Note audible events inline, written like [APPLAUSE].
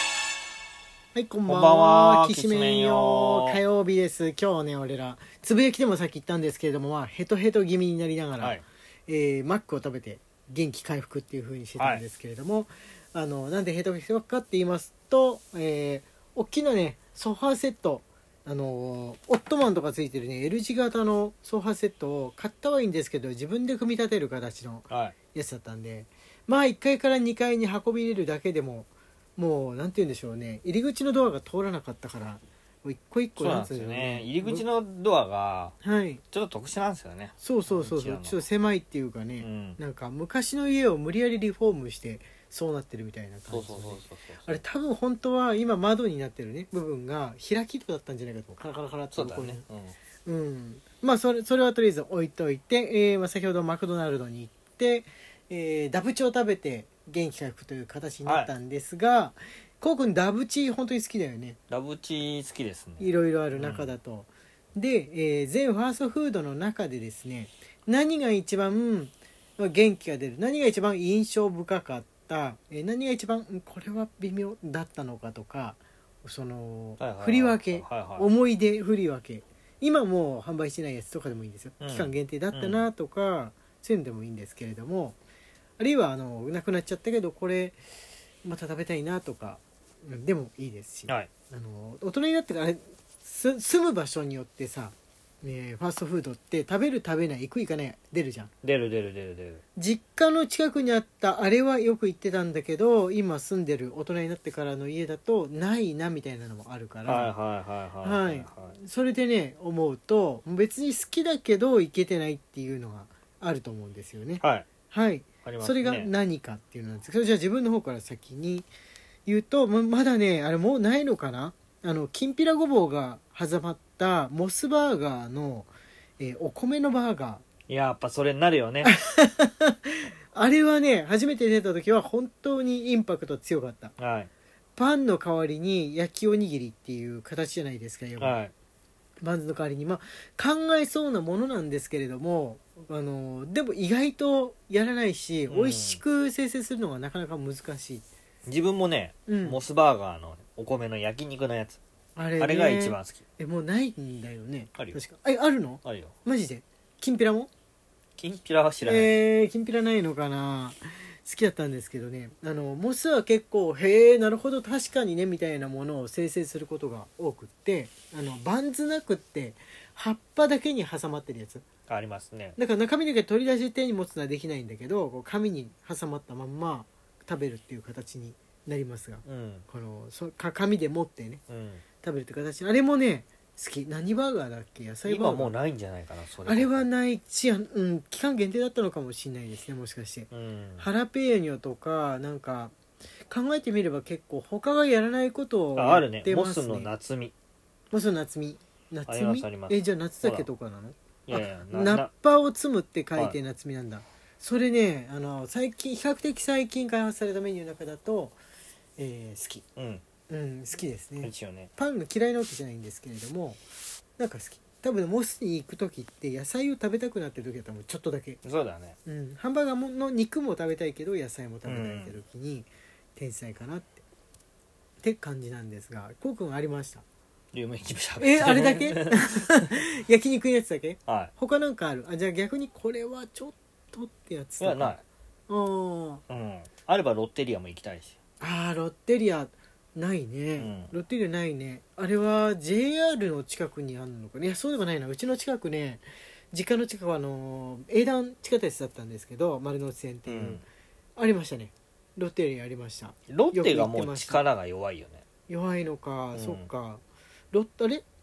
はい、こんばこんんばんは。はきしめきんしめんよよ。火曜日です。今日ね、俺ら、つぶやきでもさっき言ったんですけれども、まあ、ヘトヘト気味になりながら、はいえーマックを食べて元気回復っていう風にしてたんですけれども、あの、なんでヘトヘトかって言いますと、えー、大きなね、ソファーセット、あのーオットマンとかついてるね L 字型のソファーセットを買ったはいいんですけど自分で組み立てる形のはいやつだったんでまあ1階から2階に運び入れるだけでももうなんて言うんでしょうね入り口のドアが通らなかったからもう一個一そ個うなんんでつすうよのね入り口のドアがはいちょっと特殊なんですよねそうそうそうそうこんにちはのちょっと狭いっていうかうね、んなんか昔の家を無理やりリフォームしてそうなってるみたいなそ感うじそうそうそうあれ多分本当は今窓になってるね部分が開き戸だったんじゃないかと思うカラカラカラってそう向だこうにねうんうん、まあそれそれはとりあえず置いといて、えーまあ、先ほどマクドナルドに行って、えーダブチを食べて元気回復という形になったんですが、こうくんダブチ本当に好きだよねラブチ好きですねいろいろある中だと、で、えー全ファーストフードの中でですね何が一番まあ元気が出る何が一番印象深かった、えー何が一番うんこれは微妙だったのかとかその、はいはいはい振り分け、はいはい思い出振り分け今もう販売してないやつとかでもいいんですよ、うん期間限定だったなとか、そういうのでもいいんですけれどもあるいはあのなくなっちゃったけどこれまた食べたいなとかうんでもいいですし、はいあの大人になってからあれす住む場所によってさ、ね、ファーストフードって食べる食べない行く行かない出るじゃん出る出る出る出る実家の近くにあったあれはよく行ってたんだけど今住んでる大人になってからの家だとないなみたいなのもあるから、はいはいはいはいはいそれでね思うと別に好きだけど行けてないっていうのがあると思うんですよねはいはいありますねそれが何かっていうのなんですけどじゃあ自分の方から先に言うとままだねあれもうないのかなあのきんぴらごぼうが挟まったモスバーガーの、えーお米のバーガーいややっぱそれになるよねあれはね初めて出た時は本当にインパクト強かったはいパンの代わりに焼きおにぎりっていう形じゃないですかよくはいバンズの代わりにまあ考えそうなものなんですけれどもあのでも意外とやらないし、うん美味しく生成するのがなかなか難しい、自分もねうんモスバーガーのお米の焼肉のやつあれねあれが一番好きえもうないんだよねあるよ確かえあるのあるよマジできんぴらもきんぴらは知らないえー、きんぴらないのかな好きだったんですけどねあのモスは結構へえなるほど確かにねみたいなものを生成することが多くってあのバンズなくって葉っぱだけに挟まってるやつありますねだから中身だけ取り出して手に持つのはできないんだけどこう紙に挟まったまんま食べるっていう形になりますがうんこのそか紙で持ってねうん食べるって形あれもね好き何バーガーだっけ野菜バーガー今もうないんじゃないかなそれあれはないし、あうん、期間限定だったのかもしれないですねもしかしてうんハラペーニョとかなんか考えてみれば結構他がやらないことをああやるっねてモますスねの夏美いモスの夏美夏ありますあり美ますえじゃあ夏だけとかなのやいやナなッなパを摘むって書いはてい夏みなんだ、それねあの最近比較的最近開発されたメニューの中だと、えー好きうんうん好きですね、一応ねパンが嫌いなわけじゃないんですけれどもなんか好き多分モスに行く時って野菜を食べたくなってる時だともうちょっとだけ、そうだねうん、ハンバーガーもの肉も食べたいけど野菜も食べたいって時に、天才かなってって感じなんですがこうくんありました有名人喋ってるえあれだけ [LAUGHS] 焼肉のやつだけは他なんかあるあじゃあ逆にこれはちょっとってやついいとかやないあーうんあればロッテリアも行きたいしあーロッテリアないね、うんロッテリアないねあれは JR の近くにあるのかねいやそうでもないなうちの近くね実家の近くはあのー営団地下鉄だったんですけど丸の内線っていう、ありましたねロッテリアありましたロッテがもう力が弱いよね弱いのか、うんそっかロッあれ